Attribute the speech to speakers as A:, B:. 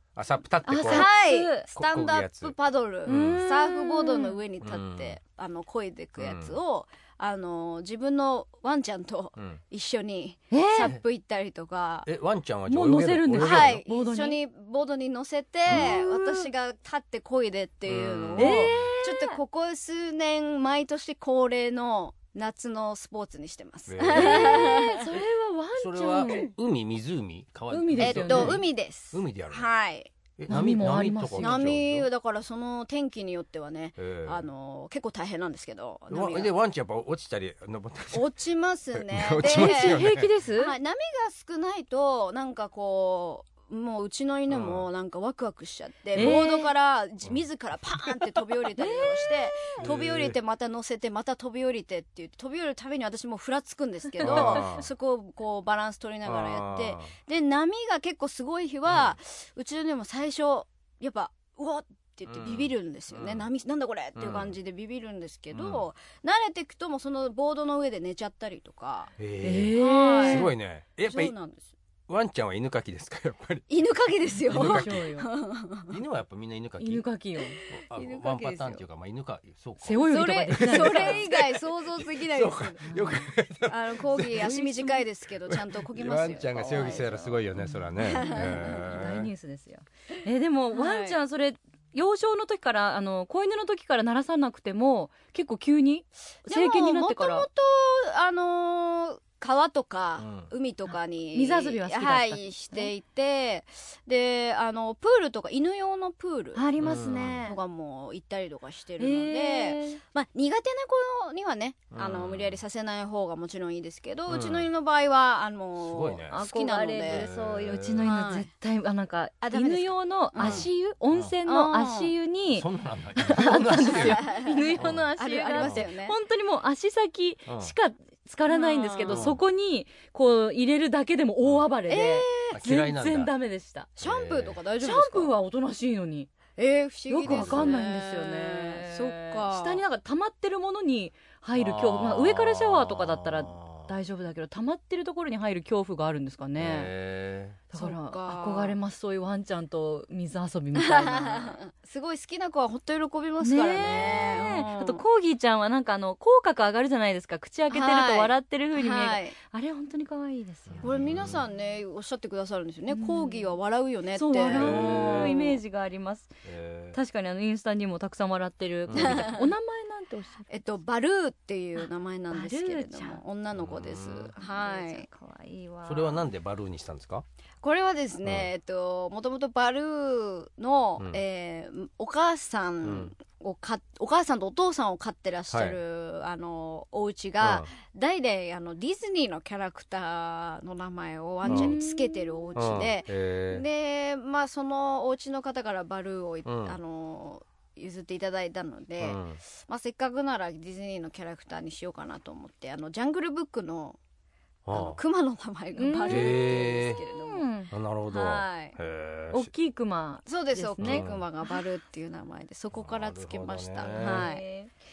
A: あサップ立ってこ
B: あサッ
A: う
C: はいス
A: こ
C: タンドア
A: こぐ
C: ッ
A: や
C: プ
A: つ
C: パドル
A: うん
C: サーフボードの上に立っ
A: うん
C: てあの漕いでいくやつを、あの自分のワンちゃんと
A: うん
C: 一緒に
B: えー
C: サップ行ったりとか。
A: えワンちゃんは
B: もう乗せるんですか
C: は
A: はい
C: い、
B: ボードに
C: 一緒にボードに乗せて
B: うん
C: 私が立って漕いでっていうの
A: うん
C: を、ちょっとここ数年毎年恒例の夏のスポーツにしてます、
A: えー
B: え ーそれ
A: それ
B: はワ
A: は
B: ンちゃん
A: 海湖川
B: 海
C: え
B: ですよ
C: っ
B: ね
C: と海です
A: 海でやるの
C: はい
A: え
B: 波もありますよ
A: 波とか
C: 波
A: え
C: だからその天気によってはね、
A: ー
C: あの結構大変なんですけど
A: わ
C: 波が
A: でワンちゃんやっぱ落ちたり登ったり する
C: 落ちますね
A: 落ちますよね
B: 平気です、
C: ではい、波が少ないとなんかこうもううちの犬
A: う
C: もなんかワクワクしちゃって、
B: えー
C: ボードからじ自らパーンって飛び降りたりとかして、
A: えー
C: 飛び降りてまた乗せてまた飛び降りてって言って飛び降りるたびに私もうふらつくんですけど
A: あー
C: そこをこうバランス取りながらやって
A: あー
C: で波が結構すごい日は、うちのでも最初やっぱうわっって言って
A: うん
C: ビビるんですよね、
A: うん
C: 波なんだこれっていう感じでビビるんですけど、慣れていくともうそのボードの上で寝ちゃったりとか、
A: え
C: は
A: ー、すご
B: い
A: いねやっぱ
C: そう
A: り
C: なんです
A: ワンちゃんは犬かきですかやっ ぱり
C: 犬かきですよ
A: 犬 かき犬はやっぱみんな犬かき
B: 犬かきよ
A: あ
C: 犬
A: ワ
C: か
A: ン
C: きですよ
A: パターンっていうかまあ犬かそうか
B: 背泳ぎとか
C: そ
B: で
C: れ
B: き
C: そ
B: ないです
C: れ以外想像できない
A: そ
C: で
A: う
C: す
A: かよく
C: あのコーギー足短いですけどちゃんとこぎますよ
A: ワンちゃんが背泳ぎしたらすごいよ ねそらね
B: 大ニュ
A: え
B: ースですよ。えーでも、
C: はい
B: ワンちゃんそれ幼少の時からあの子犬の時から鳴らさなくても結構急に成犬になってか
C: でも
B: ら
C: もともとあのー川とか、
A: う
C: 海とかに
B: 水遊びは好きだった
C: はいしていてであのプールとか犬用のプール
B: り
A: ますね
C: とかも行ったりとかして
B: え
C: るので、
B: ー
C: まあ、苦手な子にはねあの、
A: うん
C: 無理やりさせない方がもちろんいいですけど、
A: う
C: うんちの犬の場合はあ
A: すごい
C: の、
A: ね
C: 好きなの
B: 憧れる
C: で
B: そう
A: へー
B: うちの犬絶対あなんか
C: あダメです
B: 犬
C: か
B: 用の足湯、温泉の足湯
A: ー
B: に
A: そんなんなんだそんなんだよ
B: 犬用の
C: あ
B: 足湯
C: るあり
B: があ
C: ま
B: っ
C: す
B: て
C: よね。
B: 本当にもう足先
A: うん
B: しか浸からないんですけど、
A: うん
B: そこにこう入れるだけでも大暴れで、
A: あ嫌い
B: 全
A: なんだ
B: 然ダメでした。
C: シャンプーとか大
B: シ
C: 丈
B: ャン
C: 夫ですか
B: プーはおとなしいのに
C: えー、不思議
B: よ
C: です
B: く
C: ね
B: わかんないんですよね。
C: そっか
B: 下になんか溜まってるものに入る恐怖、まあ
A: ー
B: 上からシャワーとかだったら
A: へ
B: 大丈夫だけど、溜まってるところに入る恐怖があるんですかね。
A: え
B: だから
C: そっか
B: 憧れますそういうワンちゃんと水遊びみ たいな。
C: すごい好きな子はほんと喜びますから
B: ねえ
C: ねうん
B: あとコーギーちゃんはなんかあの口角上がるじゃないですか口開けてる
C: はい
B: と笑ってる風に見える、
C: はい
B: あれ本当に可愛いですよ
C: これ皆さんねおっしゃってくださるんですよね、
B: うん
C: コーギーは笑うよねって
B: そう
A: う
B: 笑うイメージがあります
A: へー
B: 確かにあのインスタにもたくさん笑ってる、
A: うん
B: お名前なんてっておっしゃる
C: えっとバルーっていう名前なんですけれど
B: あバルーち
C: も女の子です
A: うん
C: はい
B: 可愛いわ
A: それはなんでバルーにしたんですか
C: これはですね、
A: うん
C: えっともともとバルーの、
A: うん
C: えーお母さんをか、お母さんとお父さんを飼ってらっしゃる、あのお家が、代々あのディズニーのキャラクターの名前をワンちゃんにつけてるお
A: う
C: 家
A: んうん
C: で、
A: えー
C: でまあそのお家の方からバルーをい、
A: うん
C: あの譲っていただいたので、
A: うん
C: まあ、せっかくならディズニーのキャラクターにしようかなと思ってあのジャングルブックのあの
A: あ
C: クマの名前がバルーっていうんですけれども。
B: うん
A: あなるほど
C: はい
A: へー
B: 大きいクマ
C: そうです
B: です
C: 大き
B: ね
C: いクマがバルーっていう名前でそこからつけまし
A: な
C: た、
A: るほどね
C: はい